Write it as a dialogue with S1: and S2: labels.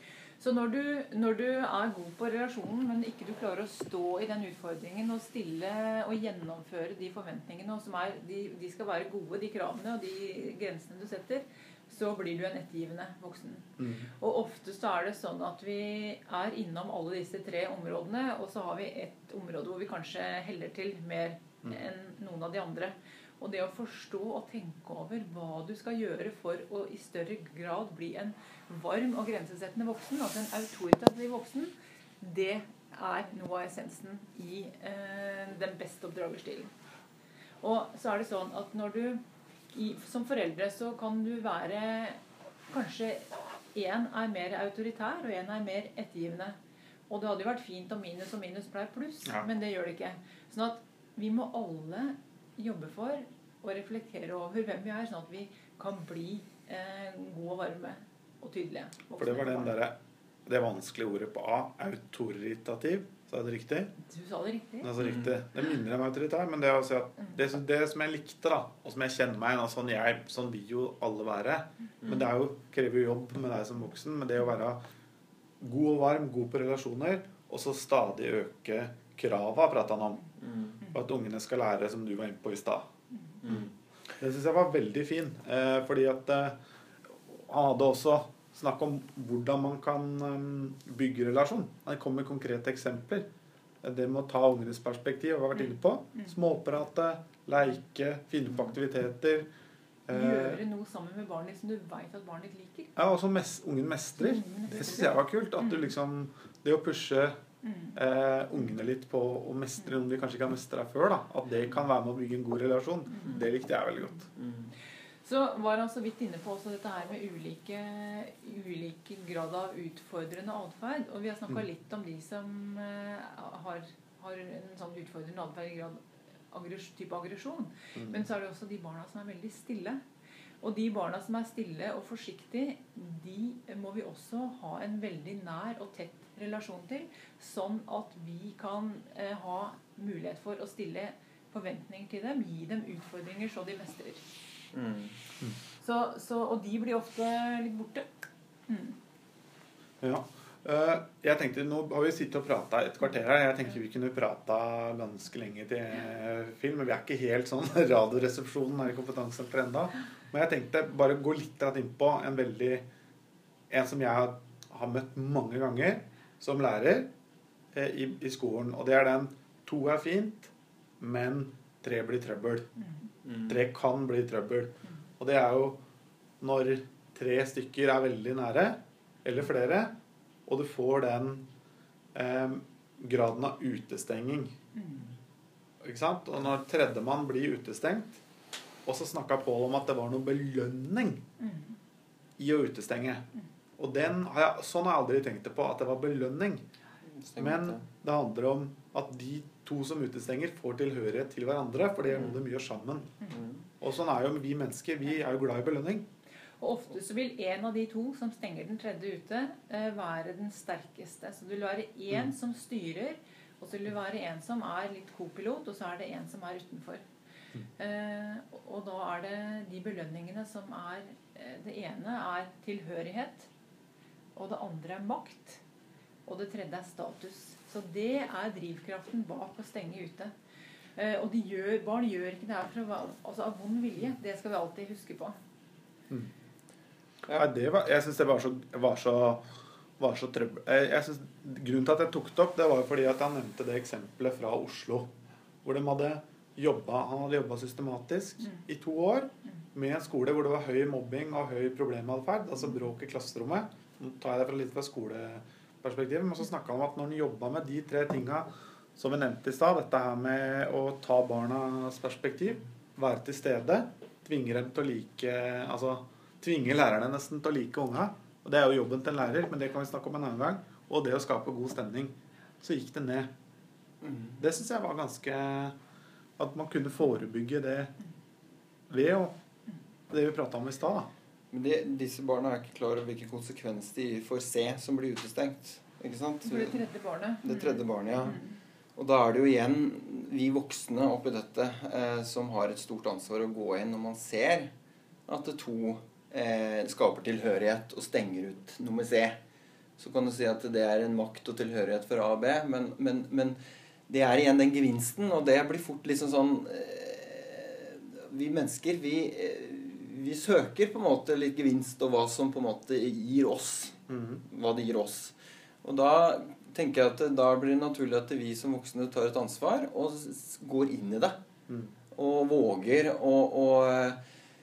S1: Så når du, når du er god på relasjonen, men ikke du klarer å stå i den utfordringen og stille og gjennomføre de forventningene, og som er, de, de skal være gode, de kravene og de grensene du setter, så blir du en ettergivende voksen.
S2: Mm.
S1: Og ofte så er det sånn at vi er innom alle disse tre områdene, og så har vi et område hvor vi kanskje heller til mer
S2: Mm.
S1: enn noen av de andre. Og det å forstå og tenke over hva du skal gjøre for å i større grad bli en varm og grensesettende voksen, altså en autoritativ voksen, det er noe av essensen i eh, den beste oppdragerstilen. Og så er det sånn at når du i, Som foreldre så kan du være Kanskje én er mer autoritær, og én er mer ettergivende. Og det hadde jo vært fint om minus og minus ble pluss,
S2: Ja.
S1: men det gjør det ikke. Sånn at vi må alle jobbe for og reflektere over hvem vi er, sånn at vi kan bli eh, gode og varme og tydelige.
S2: For det var den derre det vanskelige ordet på A. Autoritativ. Sa jeg det riktig?
S1: Du sa det riktig.
S2: Altså riktig. Det minner om autoritær, men det, er også at det, som- det som jeg likte, da, og som jeg kjenner meg igjen og sånn, jeg, sånn vil jo alle være Men det jo, krever jo jobb med deg som voksen. Men det å være god og varm, god på relasjoner, og så stadig øke krava, prata han om.
S3: Mm.
S2: Og at ungene skal lære, som du var inne på i stad.
S3: Mm.
S2: Det syns jeg var veldig fin. Eh, fordi at eh, han hadde også snakk om hvordan man kan um, bygge relasjon. Han kom med konkrete eksempler. Det med å ta ungenes perspektiv, har vi vært inne på.
S1: Mm.
S2: Småprate, leike, finne på aktiviteter. Eh,
S1: Gjøre noe sammen med barnet ditt som du veit at barnet ditt liker.
S2: ja, og som mes ungen mestrer.
S1: Ungen mestrer.
S2: Det syns jeg var kult. At du
S1: Mm.
S2: liksom Det å pushe
S1: Mm.
S2: Eh, ungene litt på å mestre noe de kanskje ikke har mestra før. da At det kan være med å bygge en god relasjon.
S1: Mm.
S2: Det likte jeg veldig godt.
S3: Mm.
S1: Så var han så vidt inne på også dette her med ulike, ulike grad av utfordrende atferd. Og vi har snakka
S2: Mm.
S1: litt om de som eh, har, har en sånn utfordrende atferd i grad aggress, type aggresjon.
S2: Mm.
S1: Men så er det også de barna som er veldig stille. Og de barna som er stille og forsiktige, de må vi også ha en veldig nær og tett relasjon til. Sånn at vi kan eh, ha mulighet for å stille forventninger til dem. Gi dem utfordringer så de mestrer.
S3: Mm.
S1: Så, så, og de blir ofte litt borte. Mm.
S2: Ja. Uh, jeg tenkte, Nå har vi sittet og prata et kvarter her. Jeg tenkte vi kunne prata ganske lenge til eh, film. Men vi er ikke helt sånn Radioresepsjonen er i Kompetansesenteret enda. Men jeg tenkte bare gå litt inn på en veldig En som jeg har, har møtt mange ganger som lærer eh, i, i skolen. Og det er den to er fint, men tre blir trøbbel.
S3: Mm.
S2: Tre kan bli trøbbel. Og det er jo når tre stykker er veldig nære, eller flere, og du får den eh, graden av utestenging.
S1: Mm.
S2: Ikke sant? Og når tredjemann blir utestengt Og så snakka Pål om at det var noe belønning
S1: Mm.
S2: i å utestenge. Og den har jeg, sånn har jeg aldri tenkt det på, at det var belønning. Men
S3: det.
S2: handler om at de to som utestenger, får tilhørighet til hverandre, for det er noe de gjør sammen.
S3: Mm.
S2: Og sånn er jo vi mennesker. Vi er jo glad i belønning.
S1: Og ofte så vil en av de to som stenger den tredje ute, eh, være den sterkeste. Så det vil være én
S2: Mm.
S1: som styrer, og så vil det være en som er litt kopilot, og så er det en som er utenfor.
S2: Mm.
S1: Eh, og da er det de belønningene som er eh, Det ene er tilhørighet, og det andre er makt, og det tredje er status. Så det er drivkraften bak å stenge ute. Eh, og de gjør, barn gjør ikke det her for altså av vond vilje. Det skal vi alltid huske på.
S2: Ja, det var, jeg syns det var så, var så, var så trøbbel... Jeg, jeg synes, grunnen til at jeg tok det opp, det var jo fordi at han nevnte det eksempelet fra Oslo. Hvor de hadde jobba, han hadde jobba systematisk
S1: Mm.
S2: i to år med en skole hvor det var høy mobbing og høy problematferd, altså bråk i klasserommet. Nå tar jeg det fra litt fra skoleperspektivet, men så snakka han om at når han jobba med de tre tinga som vi nevnte i stad, dette her med å ta barnas perspektiv, være til stede, tvinge dem til å like Altså tvinge lærerne nesten til å like unga. Og det er jo jobben til en lærer, men det kan vi snakke om en annen gang. Og det å skape god stemning. Så gikk det ned.
S3: Mm.
S2: Det syns jeg var ganske At man kunne forebygge det ved å Det vi prata om i stad, da.
S3: Men de, disse barna er ikke klar over hvilke konsekvenser de for C, som blir utestengt. Ikke sant?
S1: For det tredje barnet.
S3: Det tredje barnet, ja.
S1: Mm.
S3: Og da er det jo igjen vi voksne oppi dette eh, som har et stort ansvar å gå inn når man ser at det to eh, skaper tilhørighet og stenger ut nummer C. Så kan du si at det er en makt og tilhørighet for A og B, men, men, men det er igjen den gevinsten, og det blir fort liksom sånn eh, Vi mennesker, vi, eh, vi søker på en måte litt gevinst og hva som på en måte gir oss hva det gir oss. Og da tenker jeg at da blir det naturlig at vi som voksne tar et ansvar og går inn i det.
S2: Mm.
S3: Og våger å, å